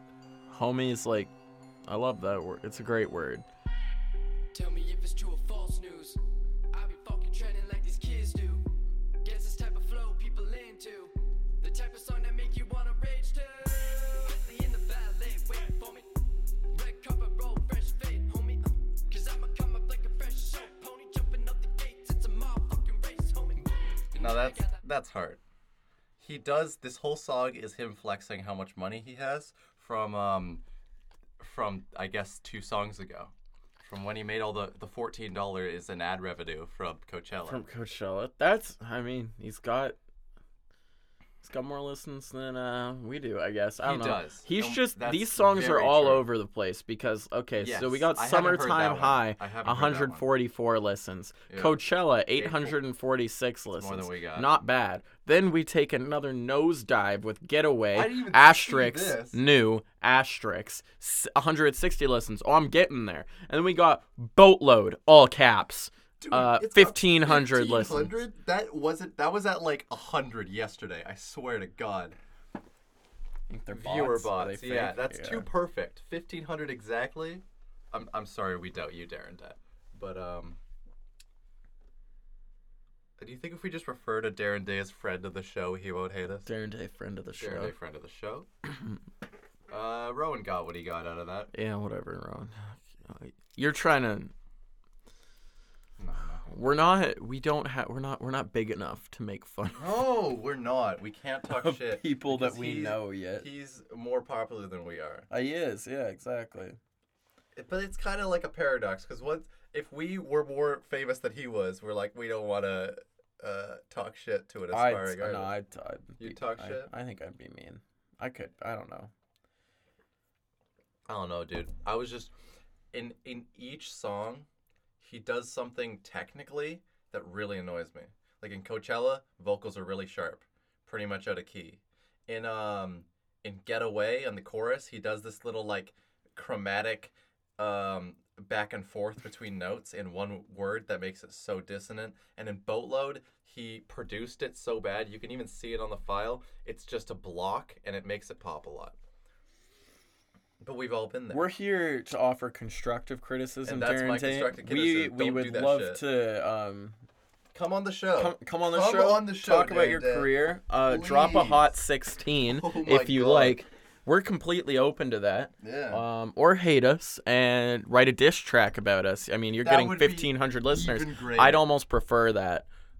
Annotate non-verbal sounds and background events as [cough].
Homie is like, I love that word. It's a great word. Tell me if it's true or false news. I be fucking trending like these kids do. Guess this type of flow people into. The type of song that make you wanna rage to. Bentley in the valet, wait for me. Red carpet roll, fresh fade, homie. Uh, Cause I'ma come up like a fresh soap pony. Jumping up the gates, it's a motherfucking race, homie. Now that's that's hard. He does this whole song is him flexing how much money he has from um from I guess two songs ago. From when he made all the the fourteen dollar is an ad revenue from Coachella. From Coachella. That's. I mean, he's got. He's got more listens than uh, we do, I guess. I He don't know. does. He's Um, just that's these songs are very all true. over the place because okay, so we Yes, got I haven't heard that summertime one. high, I haven't heard that one. 144 listens. Yeah. Coachella, 846 listens. than we got. Not bad. Then we take another nosedive with Getaway, I didn't even see asterisk this. new asterisk, s- 160 listens. Oh, I'm getting there. And then we got boatload, all caps, uh, 1500 listens. 1500? That wasn't that was at like hundred yesterday. I swear to God. Viewer bots. Yeah, that's too perfect. Fifteen hundred exactly. I'm I'm sorry we doubt you, Darren Day. But um Do you think if we just refer to Darren Day as friend of the show, he won't hate us? Darren Day, friend of the Darren show. Day, friend of the show. [clears throat] uh Rowan got what he got out of that. Yeah, whatever, Ron. You're trying to. No, no. We're not. We don't have. We're not. We're not big enough to make fun. of No, we're not. We can't talk Of shit. people that because we he's- know yet. He's more popular than we are. Uh, He is. Yeah. Exactly. It- But it's kind of like a paradox because what if we were more famous than he was? We're like we don't want to uh, talk shit to an I. aspiring uh, No. artist. I. I'd You be- talk I- shit? I think I'd be mean. I could. I don't know. I don't know, dude. I was just in in each song, he does something technically that really annoys me. Like in Coachella, vocals are really sharp, pretty much out of key. In um in Getaway on the chorus, he does this little like chromatic um, back and forth between notes in one word that makes it so dissonant. And in Boatload, he produced it so bad you can even see it on the file. It's just a block, and it makes it pop a lot. But we've all been there. We're here to offer constructive criticism, And that's Darren my Tate. constructive We criticism. we Don't would do that love shit. to um come on the show. come, come on the Come show. on the show, Talk about your Darren Tate. career. Uh, drop a Please. hot sixteen [laughs] Oh my if you God. like. We're completely open to that. Yeah. Um, or hate us and write a diss track about us. I mean, you're That getting would be 1,500 listeners. even greater. I'd almost prefer that.